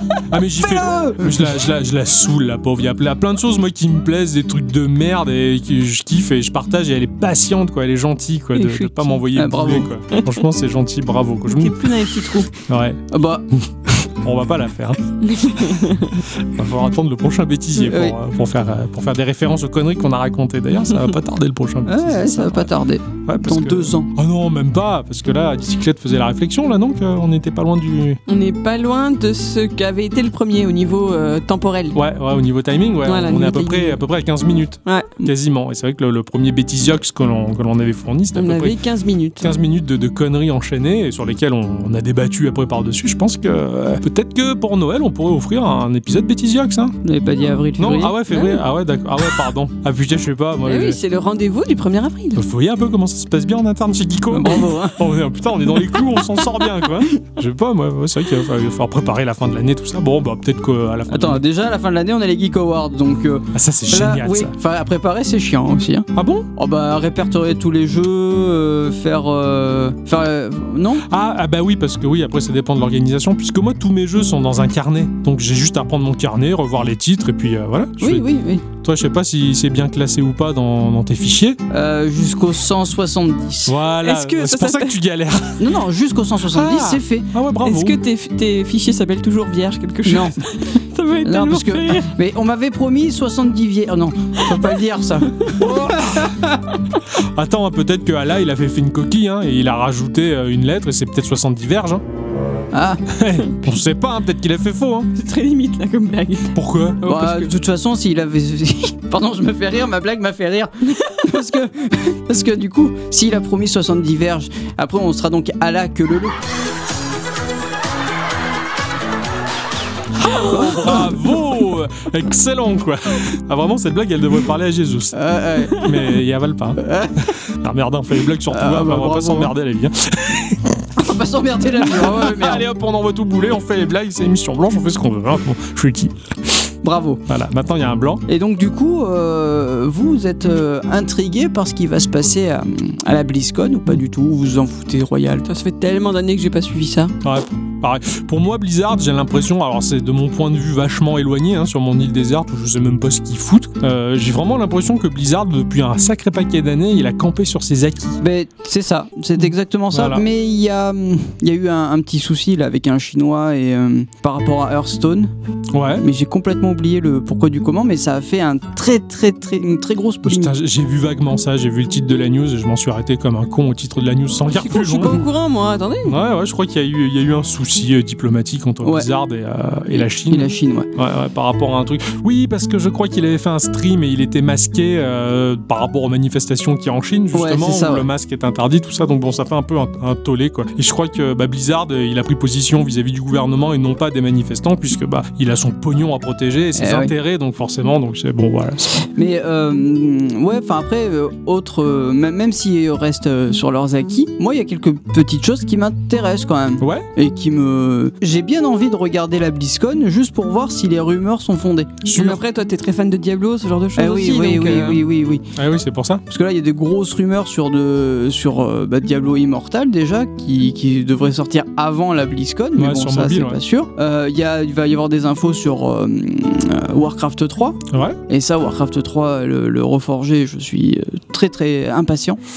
Ah, mais j'y fais. Je la, je, la, je la saoule, la pauvre. Il y a ple- plein de choses, moi, qui me plaisent, des trucs de merde et que je kiffe et je partage. Et elle est patiente, quoi. Elle est gentille, quoi. De, de pas m'envoyer Ah, le boulet, quoi. Franchement, c'est gentil, bravo. Quoi. Je T'es me- plus dans les petits trous. Ouais, Ah Bah, on va pas la faire. va falloir attendre le prochain bêtisier pour, Oui. euh, pour, faire, euh, pour faire des références aux conneries qu'on a racontées. D'ailleurs, ça va pas tarder le prochain ouais, bêtisier. ouais, ça va pas tarder. Ouais, parce Hein Dans que- deux ans. Ah non, même pas, parce que là, Dicyclette faisait la réflexion, là, donc euh, on n'était pas loin du. On n'est pas loin de ce qu'avait été le premier au niveau euh, temporel. Ouais, ouais, au niveau timing, ouais, Voilà, on est à niveau peu, près, timing. à peu près à 15 minutes, Ouais, quasiment. Et c'est vrai que le, le premier bêtisiox que l'on que l'on avait fourni, c'était à on peu avait près 15 minutes. 15 minutes de, de conneries enchaînées et sur lesquelles on, on a débattu après par-dessus. Je pense que euh, peut-être que pour Noël, on pourrait offrir un épisode bêtisiox, hein On n'avait pas dit avril, Non février. Ah ouais, février Ah ouais, d'accord. Ah ouais, pardon. Ah putain, je sais pas. Moi, Eh j'ai- oui, c'est le rendez-vous du 1er avril. Vous voyez un peu comment ça se passe bien en interne chez Geeko Ah, Bravo. hein. Oh, mais, putain, on est dans les clous, on s'en sort bien, quoi. Je sais pas, moi, ouais, c'est vrai qu'il va falloir- il va falloir préparer la fin de l'année, tout ça. Bon, bah, peut-être qu'à la fin. de Attends, l'année- déjà à la fin de l'année, on a les Geek Awards, donc euh, Ah, ça, c'est là, génial, oui. ça. Enfin, à préparer, c'est chiant aussi. hein. Ah bon Oh bah répertorier tous les jeux, euh, faire, euh, faire, euh, non ah, ah, bah oui, parce que oui, après, ça dépend de l'organisation, puisque moi, tous mes jeux sont dans un carnet. Donc, j'ai juste à prendre mon carnet, revoir les titres, et puis euh, voilà. Je Oui, fais- oui, oui. Toi, je sais pas si c'est bien classé ou pas dans, dans tes fichiers. Euh, jusqu'au 170. Voilà. euh, Est-ce que C'est ça pour ça que s'appelle- tu galères. Non, non, jusqu'au 170, Ah. c'est fait. Ah ouais, bravo. Est-ce que tes, tes fichiers s'appellent toujours vierge quelque chose Non, Ça veut m'avez Non, tellement parce que- fait rire. Mais on m'avait promis 70 vieilles. Oh non, faut pas le dire ça. Attends, hein, peut-être que Allah, il avait fait une coquille, hein, et il a rajouté euh, une lettre, et c'est peut-être 70 verges. hein. Ah, On sait pas, hein, peut-être qu'il a fait faux. hein. C'est très limite là comme blague. Bah, Pourquoi bon, parce euh, que- de toute façon, s'il avait. Pardon, je me fais rire, ma blague m'a fait rire. parce, que, parce que du coup, s'il a promis 70 verges, après on sera donc Allah que le loup. Bravo Excellent, quoi Ah, vraiment, cette blague, elle devrait parler à Jésus. Euh, euh, Mais il avale pas. hein. Ah merde, on fait des blagues sur tout, Ah, hein, bah, on va bravo. pas s'emmerder, les liens. faut pas s'emmerder la vie. Oh, ouais, merde. Allez hop, on envoie tout bouler, on fait les blagues, c'est émission blanche, on fait ce qu'on veut. hein. Bon, je suis qui Bravo. Voilà, maintenant il y a un blanc. Et donc du coup, euh, vous êtes intrigué par ce qui va se passer à, à la BlizzCon ou pas du tout Vous vous en foutez royal Ça fait tellement d'années que j'ai pas suivi ça. Pour moi, Blizzard, j'ai l'impression, alors c'est de mon point de vue vachement éloigné hein, sur mon île déserte où je sais même pas ce qu'ils foutent, euh, j'ai vraiment l'impression que Blizzard, depuis un sacré paquet d'années, il a campé sur ses acquis. Ben, c'est ça, c'est exactement ça. Voilà. Mais il y a, hum, il y a eu un, un petit souci là avec un chinois et euh, par rapport à Hearthstone. Ouais. Mais j'ai complètement oublié le pourquoi du comment. Mais ça a fait un très très très une très grosse polémique. Putain, j'ai- j'ai vu vaguement ça, j'ai vu le titre de la news et je m'en suis arrêté comme un con au titre de la news sans lire C'est con, plus Je suis pas loin. au courant moi, attendez. Ouais, ouais, je crois qu'il y, a eu- il y a eu un souci euh, diplomatique entre Ouais. Blizzard et, euh, et la Chine. Et la Chine, ouais. Ouais, ouais, par rapport à un truc. Oui, parce que je crois qu'il avait fait un stream et il était masqué euh, par rapport aux manifestations qu'il y a en Chine, Ouais, justement, c'est ça, où ouais. le masque est interdit, tout ça. Donc bon, ça fait un peu un, un tollé, quoi. Et je crois que bah, Blizzard, euh, il a pris position vis-à-vis du gouvernement et non pas des manifestants, puisque bah, il a son pognon à protéger et ses Eh oui. intérêts, donc forcément, donc c'est bon, voilà. Mais euh, ouais, enfin après, euh, autre, euh, même même s'ils restent euh, sur leurs acquis, moi il y a quelques petites choses qui m'intéressent quand même. Ouais, et qui me. J'ai bien envie de regarder la BlizzCon juste pour voir si les rumeurs sont fondées. sûr. Mais après, toi, t'es très fan de Diablo, ce genre de choses Eh oui, aussi. oui, donc, oui, euh, oui, oui, oui. Ah oui, c'est pour ça. Parce que là, il y a des grosses rumeurs sur, de, sur euh, bah, Diablo Immortal déjà, qui, qui devrait sortir avant la BlizzCon, mais Ouais, bon, sur ça, mobile, c'est ouais. pas sûr. Euh, il y a, il va y avoir des infos sur euh, euh, Warcraft 3, Ouais. et ça, Warcraft 3, le, le reforgé, je suis euh, très très impatient.